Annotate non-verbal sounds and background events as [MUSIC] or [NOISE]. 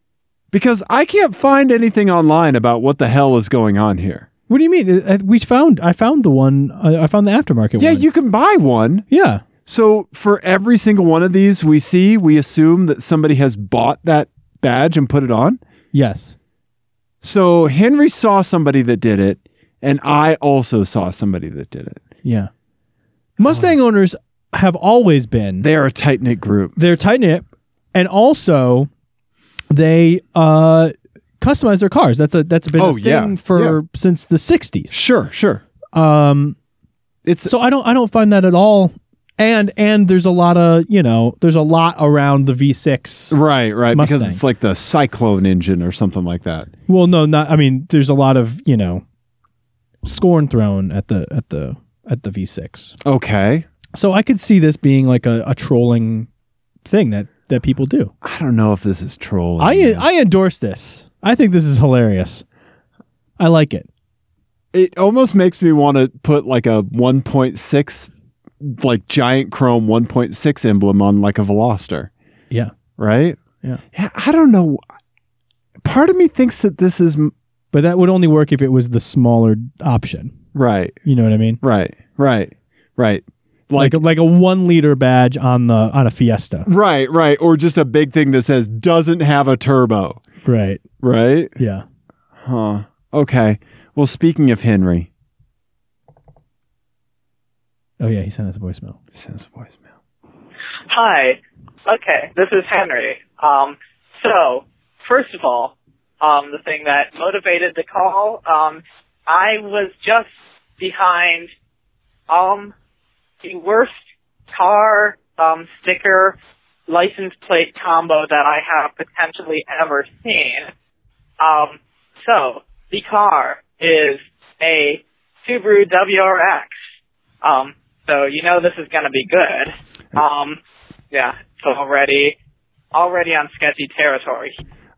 because I can't find anything online about what the hell is going on here. What do you mean? Uh, We found I found the one I I found the aftermarket Yeah, one. you can buy one. Yeah. So for every single one of these we see, we assume that somebody has bought that badge and put it on. Yes. So Henry saw somebody that did it, and I also saw somebody that did it. Yeah. Mustang owners have always been They are a tight knit group. they're tight knit, and also they uh, customize their cars. That's a that's been Oh, a thing yeah. for since the '60s. Sure, sure. Um, It's so I don't I don't find that at all. And and there's a lot of you know there's a lot around the V6. right, right, Mustang. because it's like the cyclone engine or something like that. Well, no, not I mean there's a lot of you know scorn thrown at the at the at the V6. Okay. So I could see this being like a, a trolling thing that that people do. I don't know if this is trolling. I I endorse this. I think this is hilarious. I like it. it almost makes me want to put like a 1.6 like giant chrome 1.6 emblem on like a Veloster. Yeah. right? Yeah. Yeah. I don't know. Part of me thinks that this is m- But that would only work if it was the smaller option. right, You know what I mean? right, right, right. Like, Like like a, one liter badge on the on a [LAUGHS] Fiesta. right, right, or just a big thing that says doesn't have a turbo, Right. right? Yeah. Huh. Okay. Well, speaking of Henry, Oh yeah, he sent us a voicemail. sends a voicemail. Hi. Okay, this is Henry. Um, so, first of all, um, the thing that motivated the call, um, I was just behind um, the worst car um, sticker license plate combo that I have potentially ever seen. Um, so, the car is a Subaru WRX. Um, so you know this is going to be good. Um, yeah, it's already already on sketchy territory.